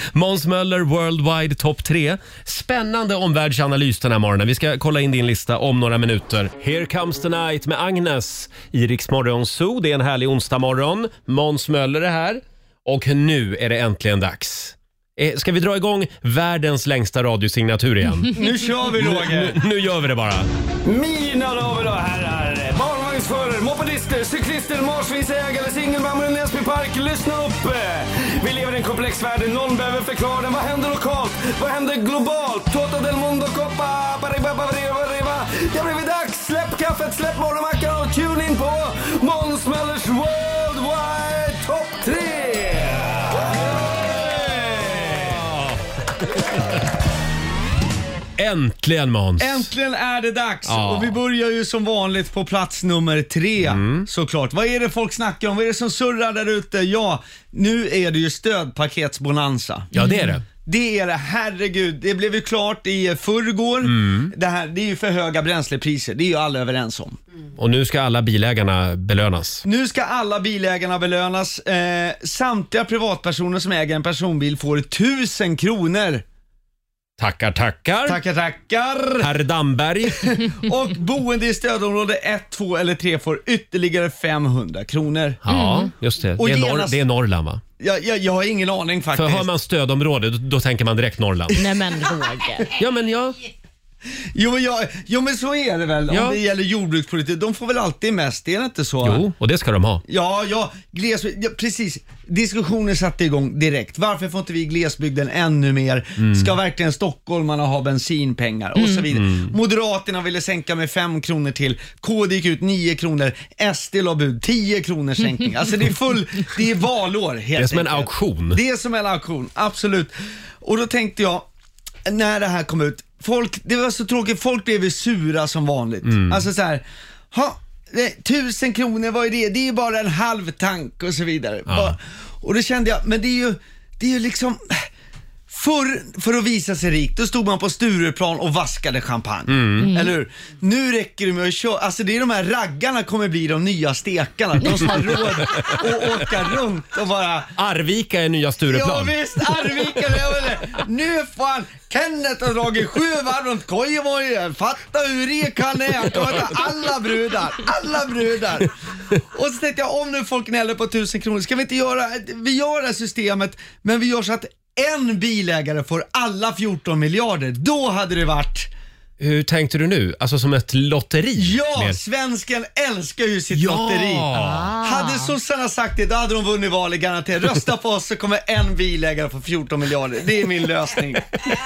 Måns Möller, Worldwide Top 3. Spännande omvärldsanalys den här morgonen. Vi ska kolla in din lista om några minuter. Here comes the night med Agnes i Rix Morgon Zoo. Det är en härlig onsdagmorgon. Måns Möller är här och nu är det äntligen dags. Eh, Ska vi dra igång världens längsta radiosignatur igen? Nu kör vi, Roger. Nu, nu gör vi det bara. Mina damer och herrar, barnvagnsförare, mopedister, cyklister, marsvinsägare, singelmammor i Näsby Park. Lyssna upp! Vi lever i en komplex värld, någon behöver förklara den. Vad händer lokalt? Vad händer globalt? Toto del mondo coppa, bariba, bariba, bariba. Det har blivit dags! Släpp kaffet, släpp morgonmackan och tune in på Måns Möllers Worldwide Top 3! Äntligen Måns! Äntligen är det dags Ja. och vi börjar ju som vanligt på plats nummer tre såklart. Vad är det folk snackar om? Vad är det som surrar där ute? Ja, nu är det ju stödpaketsbonanza. Ja, det är det. Det är det, herregud. Det blev ju klart i förrgår. Det, här, det är ju för höga bränslepriser, det är ju alla överens om. Och nu ska alla bilägarna belönas. Nu ska alla bilägarna belönas. Eh, samtliga privatpersoner som äger en personbil får 1000 kronor Tackar, tackar. Tackar, tackar. Herr Damberg. och boende i stödområde 1, 2 eller 3 får ytterligare 500 kronor. Ja, just det. Mm. Och Det är, norr, genast- det är Norrland va? Jag, jag, jag har ingen aning För faktiskt. hör man stödområde, då, då tänker man direkt Norrland. Nej men Roger. Ja men jag... Jo men, jag, jo men så är det väl Ja. om det gäller jordbrukspolitik. De får väl alltid mest, är det inte så? Jo, och det ska de ha. Ja, ja, glesbygd, ja, precis. Diskussionen satte igång direkt. Varför får inte vi glesbygden ännu mer? Mm. Ska verkligen stockholmarna ha bensinpengar? Och så vidare. Mm. Moderaterna ville sänka med 5 kronor till. KD gick ut 9 kronor. SD la bud 10 kronor sänkning. Alltså det är full, det är valår helt Det är som en enkelt. auktion. Det är som en auktion, absolut. Och då tänkte jag, när det här kom ut, folk, det var så tråkigt, folk blev ju sura som vanligt. Alltså så här, ha, det- tusen kronor, vad är det? Det är ju bara en halv tank och så vidare. Bara- Och då kände jag, men det är ju, det är ju liksom, Förr, för att visa sig rik, då stod man på Stureplan och vaskade champagne. Eller hur? Nu räcker det med att köra. Alltså det är de här raggarna kommer bli de nya stekarna. De som har råd att åka runt och bara Arvika är nya Ja Stureplan. visst, Arvika lever Nu fan, Kenneth har dragit sju varv runt Koivojen. Fatta hur rik han är. Han kommer ta alla brudar, alla brudar. Och så tänkte jag, om nu folk gnäller på tusen kronor, ska vi inte göra, vi gör det här systemet, men vi gör så att en bilägare får alla 14 miljarder. Då hade det varit Hur tänkte du nu? Alltså som ett lotteri? Ja, mer? svensken älskar ju sitt Ja. lotteri. Ah. Hade sossarna sagt det, då hade de vunnit valet garanterat. Rösta på oss så kommer en bilägare få 14 miljarder. Det är min lösning.